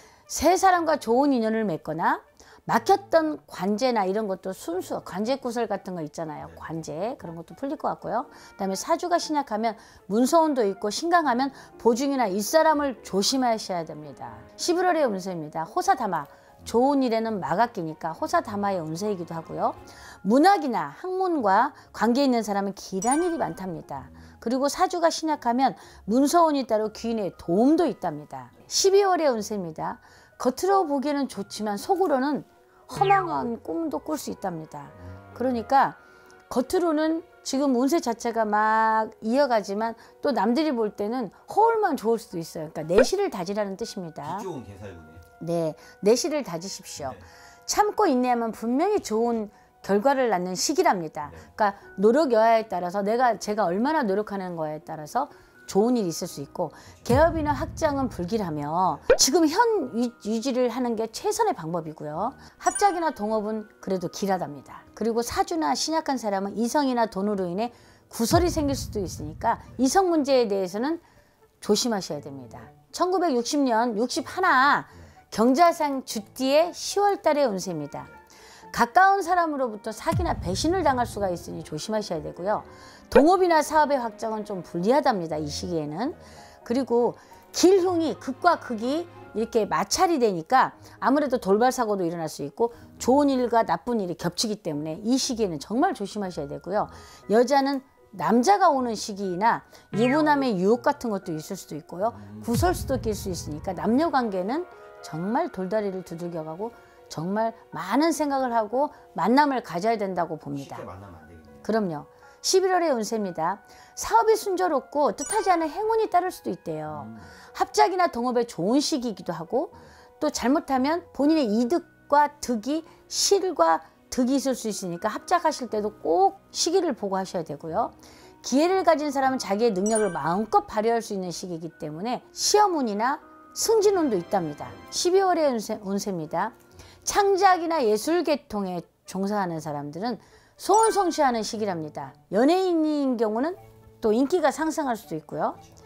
새 사람과 좋은 인연을 맺거나 막혔던 관제나 이런 것도 순수 관제 구설 같은 거 있잖아요. 네. 관제 그런 것도 풀릴 것 같고요. 그다음에 사주가 신약하면 문서운도 있고 신강하면 보증이나 윗사람을 조심하셔야 됩니다. 11월의 운세입니다. 호사다마 좋은 일에는 마각기니까 호사다마의 운세이기도 하고요. 문학이나 학문과 관계 있는 사람은 길한 일이 많답니다. 그리고 사주가 신약하면 문서운이 따로 귀인의 도움도 있답니다. 12월의 운세입니다. 겉으로 보기에는 좋지만 속으로는 허망한 꿈도 꿀 수 있답니다. 그러니까 겉으로는 지금 운세 자체가 막 이어가지만 또 남들이 볼 때는 허울만 좋을 수도 있어요. 그러니까 내실을 다지라는 뜻입니다. 좋은 개살구네. 네, 내실을 다지십시오. 네. 참고 인내하면 분명히 좋은 결과를 낳는 시기랍니다. 네. 그러니까 노력 여하에 따라서 내가 제가 얼마나 노력하는 거에 따라서 좋은 일이 있을 수 있고 개업이나 확장은 불길하며 지금 현 유- 유지를 하는 게 최선의 방법이고요. 합작이나 동업은 그래도 길하답니다. 그리고 사주나 신약한 사람은 이성이나 돈으로 인해 구설이 생길 수도 있으니까 이성 문제에 대해서는 조심하셔야 됩니다. 1960년 61 경자상 주띠의 10월 달의 운세입니다. 가까운 사람으로부터 사기나 배신을 당할 수가 있으니 조심하셔야 되고요. 동업이나 사업의 확장은 좀 불리하답니다. 이 시기에는. 그리고 길흉이 극과 극이 이렇게 마찰이 되니까 아무래도 돌발 사고도 일어날 수 있고 좋은 일과 나쁜 일이 겹치기 때문에 이 시기에는 정말 조심하셔야 되고요. 여자는 남자가 오는 시기나 유부남의 유혹 같은 것도 있을 수도 있고요. 구설수도 낄 수 있으니까 남녀 관계는 정말 돌다리를 두들겨가고 정말 많은 생각을 하고 만남을 가져야 된다고 봅니다. 그럼요. 11월의 운세입니다. 사업이 순조롭고 뜻하지 않은 행운이 따를 수도 있대요. 음. 합작이나 동업에 좋은 시기이기도 하고 또 잘못하면 본인의 이득과 득이 실과 득이 있을 수 있으니까 합작하실 때도 꼭 시기를 보고 하셔야 되고요. 기회를 가진 사람은 자기의 능력을 마음껏 발휘할 수 있는 시기이기 때문에 시험운이나 승진운도 있답니다. 12월의 운세, 운세입니다. 창작이나 예술 계통에 종사하는 사람들은 소원 성취하는 시기랍니다. 연예인인 경우는 또 인기가 상승할 수도 있고요.